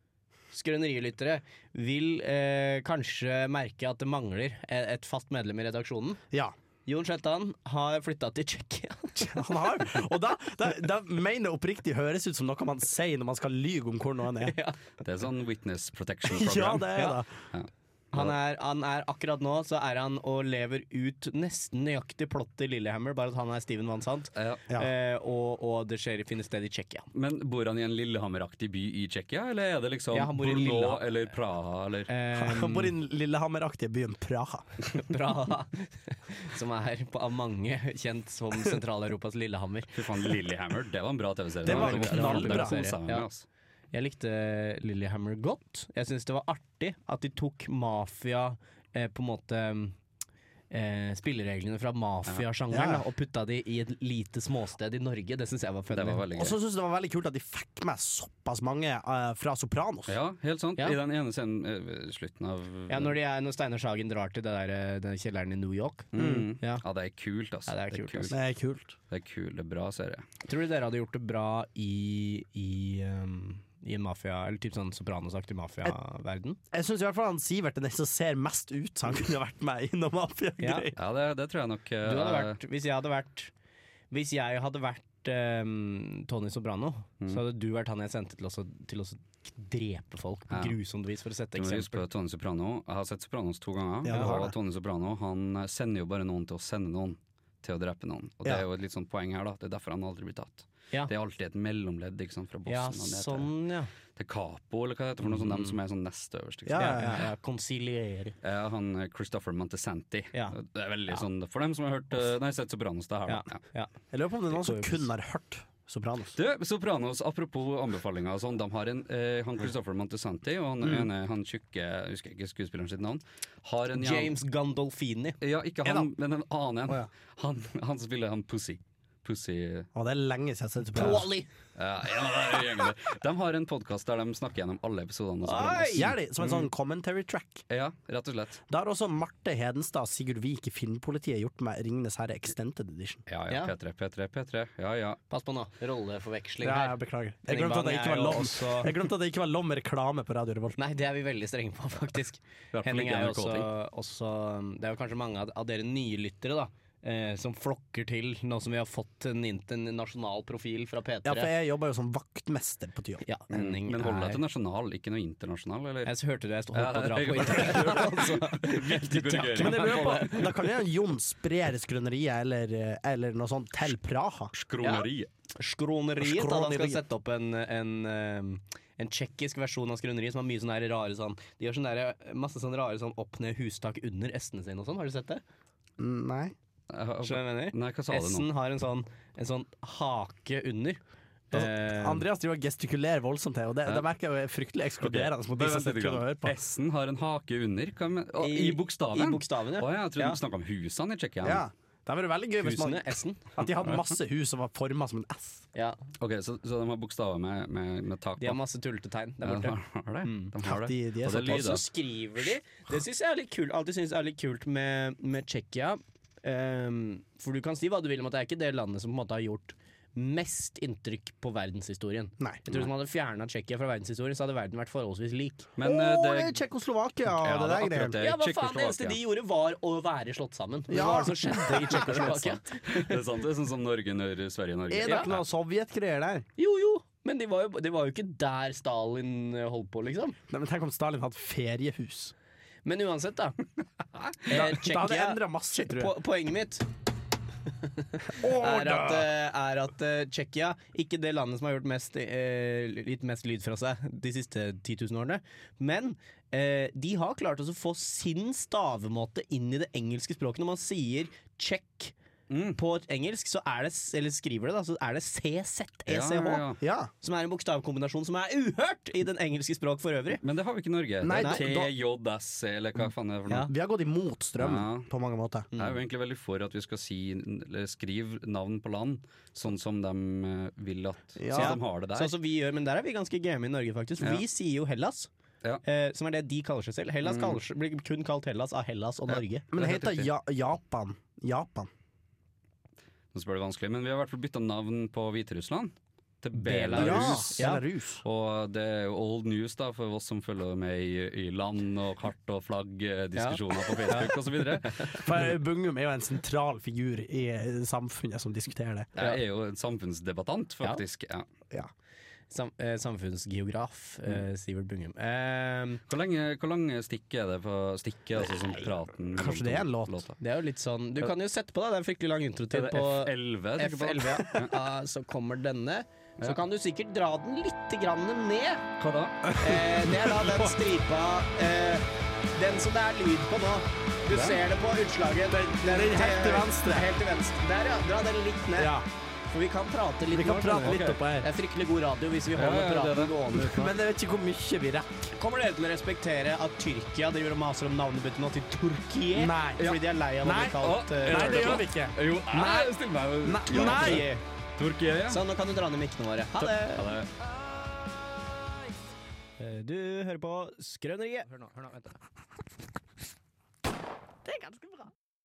skrønerilyttere vil eh, kanskje merke at det mangler et, et fast medlem i redaksjonen. Ja. Jon Shetland har flytta til Tsjekkia. Han har. Og da, da, da mener jeg oppriktig høres ut som noe man sier når man skal lyge om hvor noen er. Det er sånn Witness Protection Ja, Program. det er det. Han er, han er akkurat nå så er han og lever ut nesten nøyaktig plottet i Lillehammer, bare at han er Steven Van Sant. Ja. Ja. Eh, og, og det skjer finner sted i Tsjekkia. Men bor han i en Lillehammer-aktig by i Tsjekkia, eller er det liksom Ja, han bor i Brno Lillehammer. eller Praha eller Eh, Han bor i den Lillehammer-aktige byen Praha. Praha, som er på, av mange kjent som Sentral-Europas Lillehammer. Fy faen, Lillehammer. Det var en bra TV-serie. Det var en det var- det knallbra var sånn sammen med, Ja. altså. Jeg likte eh, Lillehammer godt. Jeg syns det var artig at de tok mafia eh, på en måte eh, Spillereglene fra mafiasjangeren Ja. da, og putta de i et lite småsted i Norge. Det syns jeg var Det funny. var veldig gøy. Og så syns jeg det var veldig kult at de fikk med såpass mange eh, fra Sopranos. Ja, helt sant. Ja. I den ene scenen, eh, slutten av Ja, når, de er, når Steinar Sagen drar til det der, eh, den kjelleren i New York. Mm. Ja. Ja. det er kult, altså. Ja, det er kult, altså. Det er kult. Det er kul, det er bra serie. Tror du dere hadde gjort det bra i, i, um, i en mafia, eller typ sånn Sopranos-aktig mafiaverden? Jeg syns i hvert fall han Sivert er den som ser mest ut som han kunne vært med i noe mafiagreier. Ja, det, det tror jeg nok. eh, Du hadde vært, hvis jeg hadde vært Hvis jeg hadde vært um, Tony Soprano, Mm. så hadde du vært han jeg sendte til å, til å drepe folk på Ja. grusomt vis, for å sette Du må huske eksempel. på Tony Soprano. Jeg har sett Sopranos to ganger. Ja, du har og det. Tony Soprano han sender jo bare noen til å sende noen til å drepe noen. Og Det Ja. er jo et litt sånn poeng her, da. Det er derfor han aldri blir tatt. Ja. Det er alltid et mellomledd ikke sant, fra bossen Ja, han ned til- sånn, ja. til Capo, eller hva det heter for noe sånt, dem som er sånn nest øverst. Ikke Ja, sant? ja, ja, ja. Konsiliere. Eh, han eh, Christopher Montesanti. Ja. Det er veldig sånn for dem som har hørt eh, Nei, sett Sopranos. Det er her, Ja, da. Ja. ja. Jeg lurer på om det er noen som Det går jo kun har hørt Sopranos. Du, Sopranos, apropos anbefalinger og sånn, de har en eh, Han Christopher Montesanti og han ene, han tjukke, jeg husker ikke skuespilleren sitt navn, har en jæv- James Gandolfini. Ja, ikke En han, men en annen en. Å, ja. Han, han som spiller han Pussy. Pussy Og det er lenge siden jeg har sett på det. Wall-E. ja, ja, det er gjengen der. De har en podkast der de snakker gjennom alle episodene. og så prøver de å sy- Gjør de, som en sånn Mm. commentary track. Ja, rett og slett. Da har også Marte Hedenstad og Sigurd Vik i Filmpolitiet gjort med 'Ringenes herre extended edition'. Ja Ja. ja, P3, P3, P3. Ja ja. Pass på nå. Rolleforveksling Ja, her. jeg beklager. Jeg glemte at det Henning ikke var Bang er jo lov. også- Jeg glemte at det ikke var lov med reklame på Radio Revolt. Nei, det er vi veldig strenge på, faktisk. hvert fall Henning ikke er jo NRK også, ting. også um, Det er jo kanskje mange av, av dere nye lyttere, da. Eh, som flokker til nå som vi har fått en, int- en nasjonal profil fra P3. Ja, for jeg jobber jo som vaktmester på Tyholt. Ja, Henning Men hold deg er- til nasjonal, ikke noe internasjonal, eller? Jeg så hørte du jeg sto- Ja, holdt på å dra jeg- på altså. internett. Viktig korrigering. Men jeg lurer på, da kan jo Jon spre skrøneriet eller, eh, eller noe sånt til Praha. Skroneriet. Skroneriet, da. Han skal Skroneriet. sette opp en, en, eh, en tsjekkisk versjon av skroneriet som har mye sånne her rare sånn De gjør sånne der, masse sånne rare sånn opp ned hustak under S-ene sine og sånn. Har du sett det? Nei. Skjønner du hva jeg mener? Nei, hva Altså, sa du nå? S-en har en sånn, en sånn hake under. Altså, Eh, Andreas driver og gestikulerer voldsomt her, og det, det merker jeg er fryktelig ekskluderende mot de som sitter og hører på. S-en har en hake under? Hva med, å, I, I- bokstaven? i bokstaven, ja. Å, jeg Ja. trodde du snakka om husene i Tsjekkia. Ja. Det hadde vært veldig gøy hvis man, Husene, S-en. at de hadde masse hus som var forma som en S. Ja, Ok, så, så de har bokstaver med, med, med tak på? de har masse tullete tegn der Ja, de borte. har det. De har det. Ja, de- de er Og det såpass. Og så lyder. skriver de Det syns jeg er litt kult. Alltid synes jeg er litt kult med, med Tsjekkia. Ehm, for du kan si hva du vil om at det er ikke det landet som på en måte har gjort mest inntrykk på verdenshistorien. Nei. Jeg tror sånn- Hvis man hadde fjerna Tsjekkia fra verdenshistorien, så hadde verden vært forholdsvis lik. Men Å, eh, det det er Ja, Tsjekkoslovakia og det det er der akkurat greiene. det. Ja, hva faen, Det eneste Tsjekkoslovakia. de gjorde, var å være slått sammen. Det Ja. var det som skjedde i Tsjekkoslovakia. Det er sant, det er sånn som Norge når Sverige Norge. Er det ikke noe sovjetgreier der? Jo jo, men de var jo, de var jo ikke der Stalin eh, holdt på, liksom. Nei, men Tenk om Stalin hadde feriehus. Men uansett, da. Da, Eh, da hadde det Tsjekkia endra masse, tror po jeg. Poenget mitt Å, er da. at, eh, er at eh, Tsjekkia, ikke det landet som har gjort mest, eh, litt mest lyd fra seg de siste 10 000 årene, men eh, de har klart å få sin stavemåte inn i det engelske språket. Når man sier tsjekk Mm. på engelsk, så er det, s- eller skriver det, da, så er det CZECH. Ja, ja, ja. Ja. Som er en bokstavkombinasjon som er uhørt i den engelske språk for øvrig. Men det har vi ikke i Norge. Nei, det da- da- er TJS, E, eller hva faen er det for noe. Ja. Vi har gått imot strømmen Ja. på mange måter. Jeg er jo egentlig veldig for at vi skal si, eller skrive navn på land, sånn som de eh, vil at Ja. Sånn som de har det der. Sånn som vi gjør, Men der er vi ganske game i Norge, faktisk. For Ja. Vi sier jo Hellas, Ja. eh, som er det de kaller seg selv. Hellas kaller seg, blir kun kalt Hellas av Hellas og Norge. Men det Det er heter helt ja Japan. Japan. Nå spør det vanskelig, men vi har i hvert fall bytta navn på Hviterussland til Ja. Belarus. Ja. Belarus. Og det er jo old news da for oss som følger med i, i land og kart og flagg, eh, diskusjoner på Facebook osv. For Bungum er jo en sentral figur i samfunnet som diskuterer det. Jeg er jo en samfunnsdebattant, Ja. faktisk. Ja. Ja. Sam, eh, samfunnsgeograf eh, Sivert Bungum. Eh, Hvor lange, hvor lange stikk er det på stikket, altså sånn praten mellom Kanskje det er en to låt? låter? det er jo litt sånn Du kan jo sette på, da. Det er en fryktelig lang Er introtid det på F11? jeg tenker på? F11. Ja. Ah, så kommer denne. Så kan du sikkert dra den litt grann ned. Hva da? Eh, det er da den stripa eh, Den som det er lyd på nå. Du ser det på utslaget. Den, helt til venstre. Helt til venstre. Der, ja. Dra den litt ned. Ja. For vi kan prate litt Vi kan nå, prate skjønner du. litt oppå her. Det er fryktelig god radio hvis vi Ja, holder ja, det er praten det. gående. utenfor. Men jeg vet ikke hvor mye vi rekker. Kommer dere til å respektere at Tyrkia driver og maser om navnebytte nå til Turkie? Nei. Fordi de er lei av å Nei. bli kalt eh, Nei, det Turkie? gjør vi ikke. Jo, nei, still meg jo Nei. Ja, Nei. Turkie. Turkiet, ja. Så nå kan du dra ned mikkene våre. Ha det! Ja, det- Eh, Du hører på Skrøneriet. Hør nå, hør nå, vent da.